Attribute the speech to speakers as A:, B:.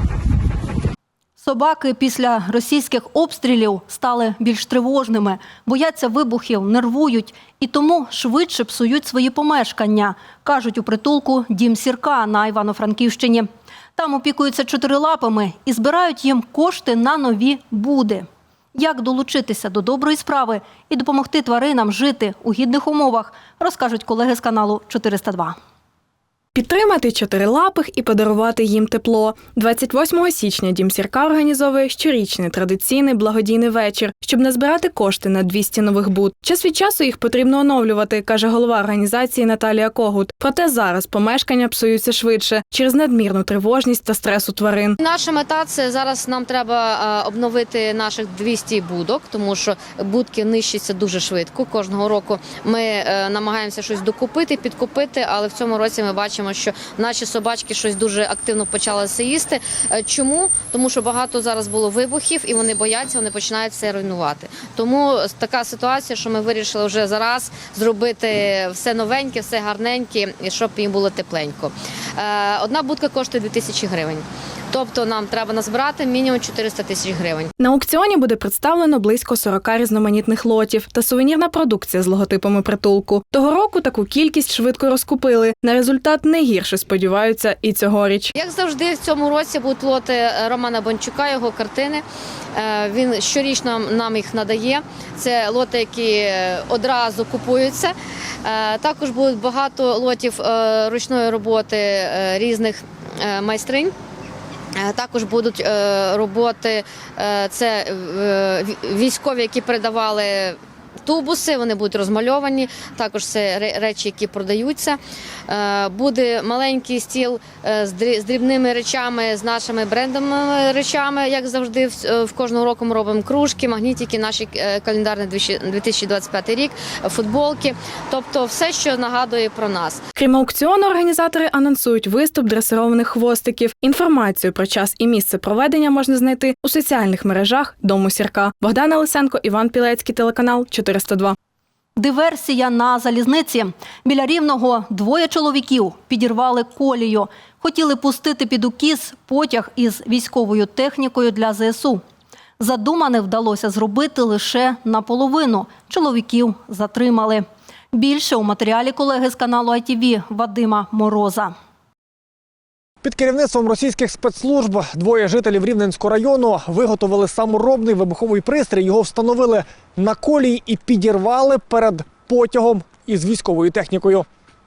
A: Собаки після російських обстрілів стали більш тривожними, бояться вибухів, нервують і тому швидше псують свої помешкання, кажуть у притулку Дім Сірка на Івано-Франківщині. Там опікуються чотирилапами і збирають їм кошти на нові буди. Як долучитися до доброї справи і допомогти тваринам жити у гідних умовах, розкажуть колеги з каналу 402.
B: Підтримати чотирилапих і подарувати їм тепло. 28 січня Дім Сірка організовує щорічний традиційний благодійний вечір, щоб назбирати кошти на 200 нових буд. Час від часу їх потрібно оновлювати, каже голова організації Наталія Когут. Проте зараз помешкання псуються швидше через надмірну тривожність та стрес у тварин.
C: Наша мета це зараз нам треба е, обновити наших 200 будок, тому що будки нищаться дуже швидко. Кожного року ми е, намагаємося щось докупити, підкупити, але в цьому році ми бачимо, що наші собачки щось дуже активно почали їсти. Е, Чому? Тому що багато зараз було вибухів, і вони бояться, вони починають все руйнувати. Тому така ситуація, що ми вирішили вже зараз зробити все новеньке, все гарненьке, щоб їм було тепленько. Е, Одна будка коштує 2000 гривень. Тобто нам треба назбирати мінімум 400 тисяч гривень.
B: На аукціоні буде представлено близько 40 різноманітних лотів та сувенірна продукція з логотипами притулку. Того року таку кількість швидко розкупили. На результат не гірше сподіваються і цьогоріч.
C: Як завжди, в цьому році будуть лоти е, Романа Бончука, його картини. Е, Він щорічно нам їх надає. Це лоти, які е, одразу купуються. Також будуть багато лотів ручної роботи різних майстринь. Е, Також будуть е, роботи, е, це військові, які передавали тубуси, вони будуть розмальовані. Також це речі, які продаються. Е, Буде маленький стіл е, з дрі- дрібними речами, з нашими брендовими речами, як завжди, в- е, кожного року ми робимо кружки, магнітики, наші календарний 2025 рік, футболки. Тобто все, що нагадує про нас.
B: Крім аукціону, організатори анонсують виступ дресированих хвостиків. Інформацію про час і місце проведення можна знайти у соціальних мережах Дому Сірка. Богдана Лисенко, Іван Пілецький, телеканал 402.
A: Диверсія на залізниці. Біля рівного двоє чоловіків підірвали колію. Хотіли пустити під укіс потяг із військовою технікою для ЗСУ. Задумане вдалося зробити лише наполовину. Чоловіків затримали. Більше у матеріалі колеги з каналу ITV Вадима Мороза.
D: Під керівництвом російських спецслужб двоє жителів Рівненського району виготовили саморобний вибуховий пристрій. Його встановили на колії і підірвали перед потягом із військовою технікою.